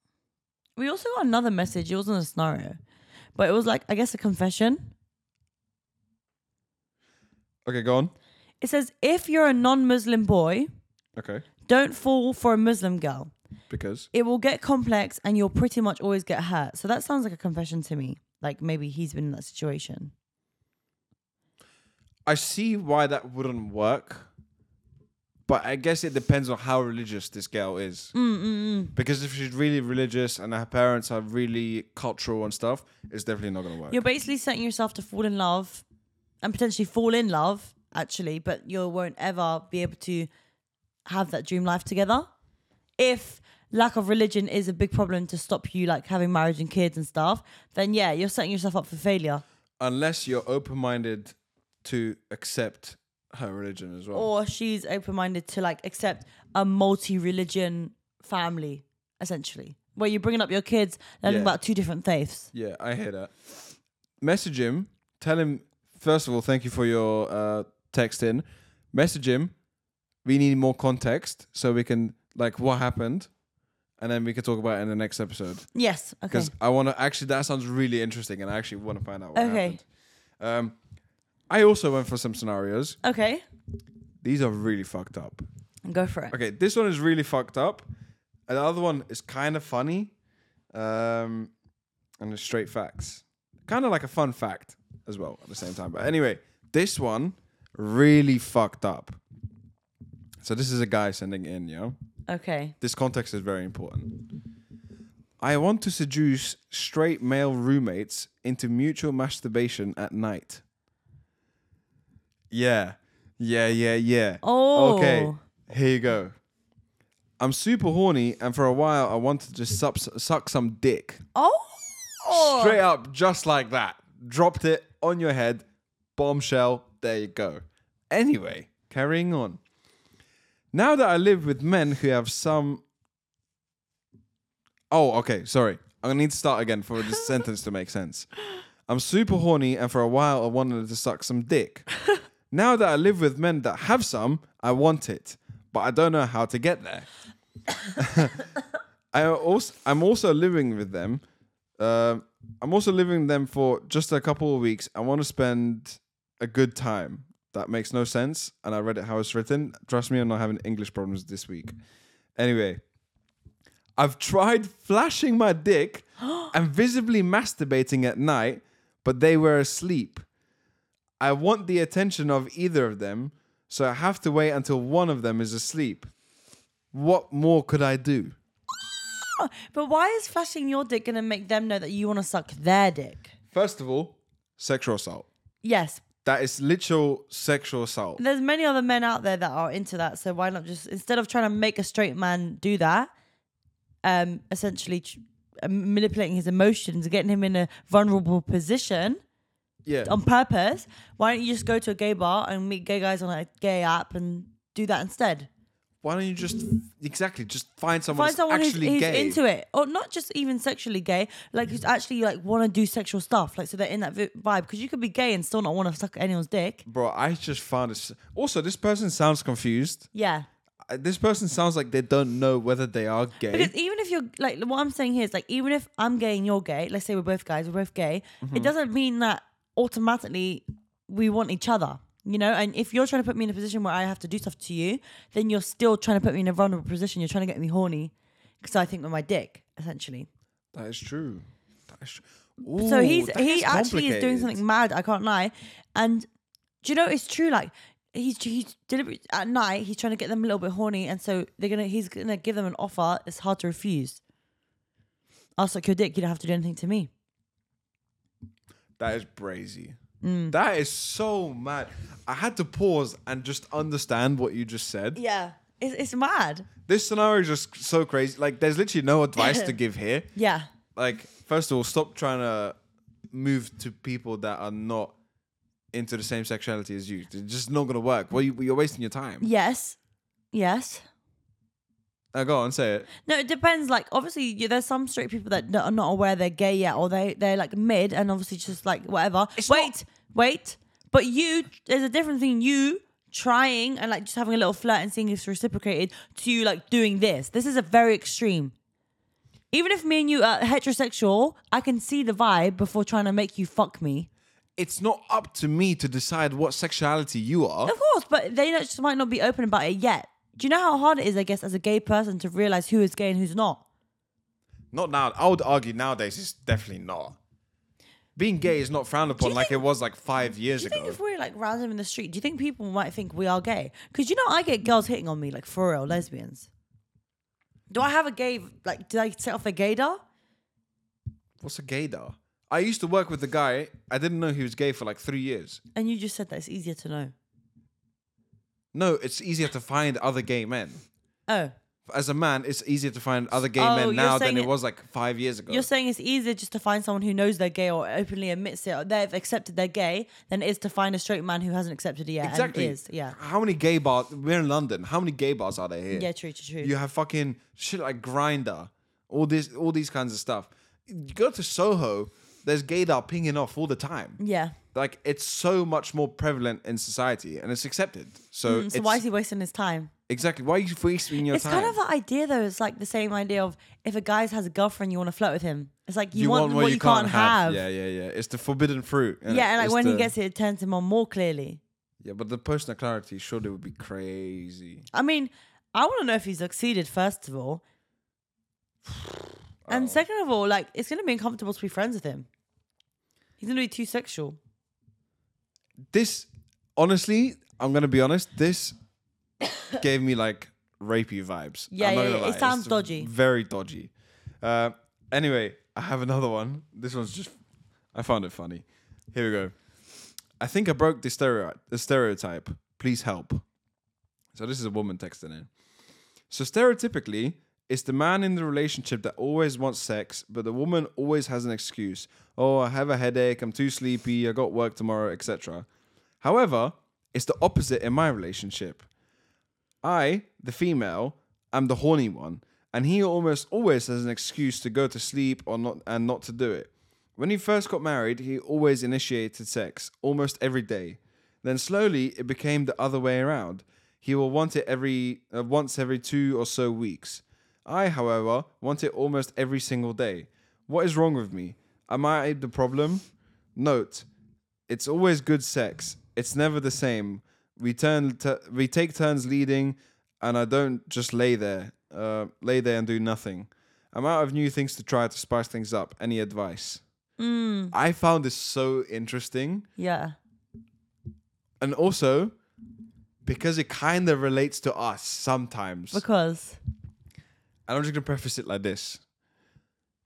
We also got another message. It wasn't a scenario, but it was like, I guess, a confession. Okay, go on. It says, if you're a non Muslim boy, Okay, don't fall for a Muslim girl. because It will get complex and you'll pretty much always get hurt. So that sounds like a confession to me. Like maybe he's been in that situation. I see why that wouldn't work, but I guess it depends on how religious this girl is. Because if she's really religious and her parents are really cultural and stuff, it's definitely not gonna work. You're basically setting yourself to fall in love and potentially fall in love, actually, but you won't ever be able to have that dream life together. If lack of religion is a big problem to stop you like having marriage and kids and stuff, then yeah, you're setting yourself up for failure. Unless you're open-minded to accept her religion as well. Or she's open minded to like accept a multi religion family, essentially. Where you're bringing up your kids, learning Yeah. about two different faiths. Yeah, I hear that. Message him. Tell him first of all, thank you for your uh, text in. Message him. We need more context so we can like what happened, and then we can talk about it in the next episode. Yes. Okay. Because I want to actually that sounds really interesting, and I actually want to find out what Okay. happened. Um, I also went for some scenarios. Okay. These are really fucked up. Go for it. Okay, this one is really fucked up. And the other one is kind of funny. Um, and it's straight facts. Kind of like a fun fact as well at the same time. But anyway, this one really fucked up. So this is a guy sending in, you know? Okay. This context is very important. I want to seduce straight male roommates into mutual masturbation at night. Yeah. Yeah, yeah, yeah. Oh. Okay, here you go. I'm super horny, and for a while I wanted to just sup- suck some dick. Oh. Straight up, just like that. Dropped it on your head. Bombshell. There you go. Anyway, carrying on. Now that I live with men who have some. Oh, okay. Sorry. I'm going to need to start again for this sentence to make sense. I'm super horny, and for a while I wanted to suck some dick. now that I live with men that have some, I want it, but I don't know how to get there. I also I'm also living with them. Um I'm also living with them for just a couple of weeks. I want to spend a good time. That makes no sense, and I read it how it's written. Trust me, I'm not having English problems this week. Anyway, I've tried flashing my dick and visibly masturbating at night, but they were asleep. I want the attention of either of them, so I have to wait until one of them is asleep. What more could I do? But why is flashing your dick gonna make them know that you want to suck their dick? First of all, sexual assault. Yes. That is literal sexual assault. There's many other men out there that are into that, so why not just instead of trying to make a straight man do that, um, essentially ch- uh, manipulating his emotions, getting him in a vulnerable position Yeah. on purpose, why don't you just go to a gay bar and meet gay guys on a gay app and do that instead? Why don't you just exactly just find someone Find that's someone who's, actually who's gay? into it, or not just even sexually gay, like who's actually like want to do sexual stuff, like so they're in that vi- vibe. Because you could be gay and still not want to suck anyone's dick. Bro, I just found this. Also, this person sounds confused. Yeah. Uh, This person sounds like they don't know whether they are gay. Because even if you're like what I'm saying here is like even if I'm gay and you're gay, let's say we're both guys, we're both gay, Mm-hmm. it doesn't mean that automatically we want each other. You know, and if you're trying to put me in a position where I have to do stuff to you, then you're still trying to put me in a vulnerable position. You're trying to get me horny because I think with my dick, essentially. that is true. That is true. So Ooh, he's that he actually is doing complicated. something mad. I can't lie. And do you know it's true? Like he's he's deliberate at night. He's trying to get them a little bit horny, and so they're gonna he's gonna give them an offer. It's hard to refuse. I'll suck your dick. You don't have to do anything to me. That is brazy. Mm. That is so mad. I had to pause and just understand what you just said. Yeah, It's, it's mad. This scenario is just so crazy. Like, there's literally no advice to give here. Yeah. Like, first of all, stop trying to move to people that are not into the same sexuality as you. It's just not gonna work. Well, you, you're wasting your time. Yes. Yes. Now go on, say it. No, it depends. Like, obviously, you, there's some straight people that n- are not aware they're gay yet, or they they're like mid, and obviously just like whatever. wait, wait. But you, there's a difference between you trying and like just having a little flirt and seeing if it's reciprocated to you like doing this. This is a very extreme. Even if me and you are heterosexual, I can see the vibe before trying to make you fuck me. It's not up to me to decide what sexuality you are. Of course, but they not- just might not be open about it yet. Do you know how hard it is, I guess, as a gay person to realize who is gay and who's not? Not now. I would argue nowadays it's definitely not. Being gay is not frowned upon you like think- it was like five years Do you ago. think if we're like random in the street, do you think people might think we are gay? Because you know, I get girls hitting on me like for real, lesbians. Do I have a gay like? Did I set off a gaydar? What's a gaydar? I used to work with a guy. I didn't know he was gay for like three years. And you just said that it's easier to know. No, it's easier to find other gay men. Oh, As a man, it's easier to find other gay Oh, you're men now than saying it it- was like five years ago. you're saying it's easier just to find someone who knows they're gay or openly admits it, or they've accepted they're gay, than it is to find a straight man who hasn't accepted it yet. exactly. And is. Yeah. How many gay bars? We're in London. How many gay bars are there here? Yeah. True. True. True. You have fucking shit like Grinder, all this, all these kinds of stuff. You go to Soho, there's gaydar pinging off all the time. yeah. like it's so much more prevalent in society and it's accepted. So, Mm, So it's, why is he wasting his time? exactly why are you wasting your It's time? kind of that idea though. It's like the same idea of if a guy has a girlfriend, you want to flirt with him. It's like you, want, what, you can't, have. Yeah, yeah, yeah. It's the forbidden fruit. innit? Yeah, and like It's when he the- gets it, it turns him on more clearly. Yeah, but the personal clarity, sure, they would be crazy. I mean, I want to know if he's succeeded first of all, Oh. and second of all, like it's gonna be uncomfortable to be friends with him. He's gonna be too sexual. This, honestly, I'm gonna be honest. This gave me like rapey vibes. Yeah, I'm not yeah, gonna yeah. lie, It it's sounds dodgy. Very dodgy. Uh, anyway, I have another one. This one's just, I found it funny. Here we go. I think I broke the, stereo- the stereotype. Please help. So this is a woman texting in. So stereotypically, it's the man in the relationship that always wants sex, but the woman always has an excuse. Oh, I have a headache, I'm too sleepy, I got work tomorrow, etc. However, it's the opposite in my relationship. I, the female, am the horny one, and he almost always has an excuse to go to sleep or not and not to do it. When he first got married, he always initiated sex, almost every day. Then slowly it became the other way around. He will want it every uh, once every two or so weeks. I, however, want it almost every single day. What is wrong with me? Am I the problem? Note, it's always good sex. It's never the same. We turn t- we take turns leading, and I don't just lay there, uh, lay there and do nothing. I'm out of new things to try to spice things up. Any advice? I found this so interesting, Yeah. and also because it kind of relates to us sometimes. Because And I'm just gonna preface it like this.